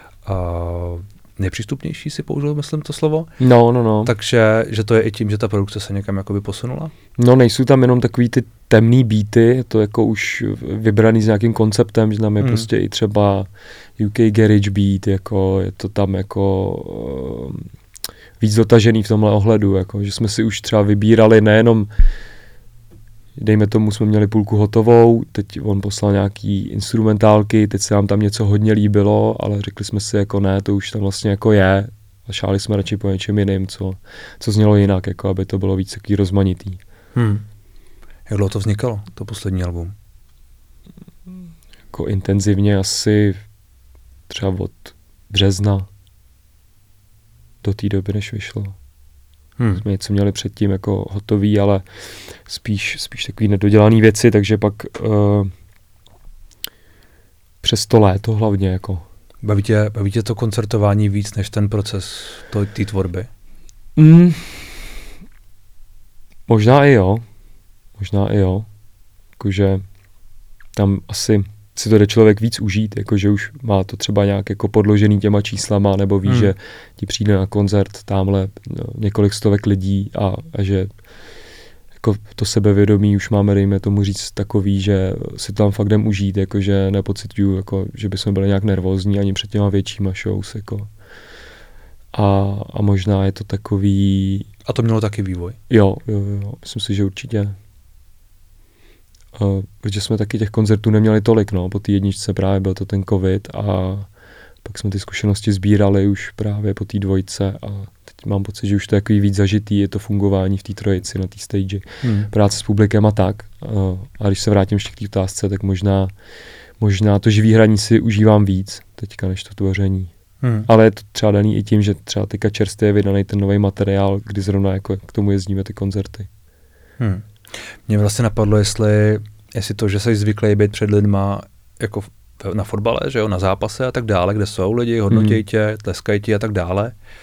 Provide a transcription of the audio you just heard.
uh, nejpřístupnější, si použil, myslím, to slovo. No, no, no. Takže že to je i tím, že ta produkce se někam jakoby posunula? No, nejsou tam jenom takový ty temný beaty, je to jako už vybraný s nějakým konceptem, že tam je hmm. prostě i třeba UK Garage Beat, jako je to tam jako uh, víc dotažený v tomhle ohledu, jako že jsme si už třeba vybírali nejenom dejme tomu, jsme měli půlku hotovou, teď on poslal nějaký instrumentálky, teď se nám tam něco hodně líbilo, ale řekli jsme si jako ne, to už tam vlastně jako je a šáli jsme radši po něčem jiným, co, co znělo jinak, jako aby to bylo víc takový rozmanitý. Hmm. Jak dlouho to vznikalo, to poslední album? Jako intenzivně asi třeba od března do té doby, než vyšlo. Hmm. Jsme něco měli předtím jako hotový, ale spíš, spíš takový nedodělaný věci, takže pak uh, přes to léto hlavně jako. Baví tě, baví tě to koncertování víc než ten proces té tvorby? Mm, možná i jo. Možná i jo. Jakože tam asi si to jde člověk víc užít, jakože už má to třeba nějak jako podložený těma číslama, nebo ví, hmm. že ti přijde na koncert tamhle no, několik stovek lidí a, a že jako to sebevědomí už máme, dejme tomu říct, takový, že si tam fakt jdem užít, jakože nepocituju, jako, že bychom byli nějak nervózní ani před těma většíma shows, jako. A, a možná je to takový... A to mělo taky vývoj? Jo, jo, jo, myslím si, že určitě. Protože jsme taky těch koncertů neměli tolik, no, po té jedničce právě byl to ten covid a pak jsme ty zkušenosti sbírali už právě po té dvojce a teď mám pocit, že už to je takový víc zažitý, je to fungování v té trojici na té stage, hmm. práce s publikem a tak. A když se vrátím ještě k té otázce, tak možná, možná to živý hraní si užívám víc teďka, než to tvoření. Hmm. Ale je to třeba daný i tím, že třeba teďka čerstvě je vydaný ten nový materiál, kdy zrovna jako k tomu jezdíme ty koncerty. Hmm. Mě vlastně napadlo, jestli, jestli to, že jsi zvyklý být před lidma jako na fotbale, že jo, na zápase a tak dále, kde jsou lidi, hodnotí mm. tě, tleskají ti a tak dále,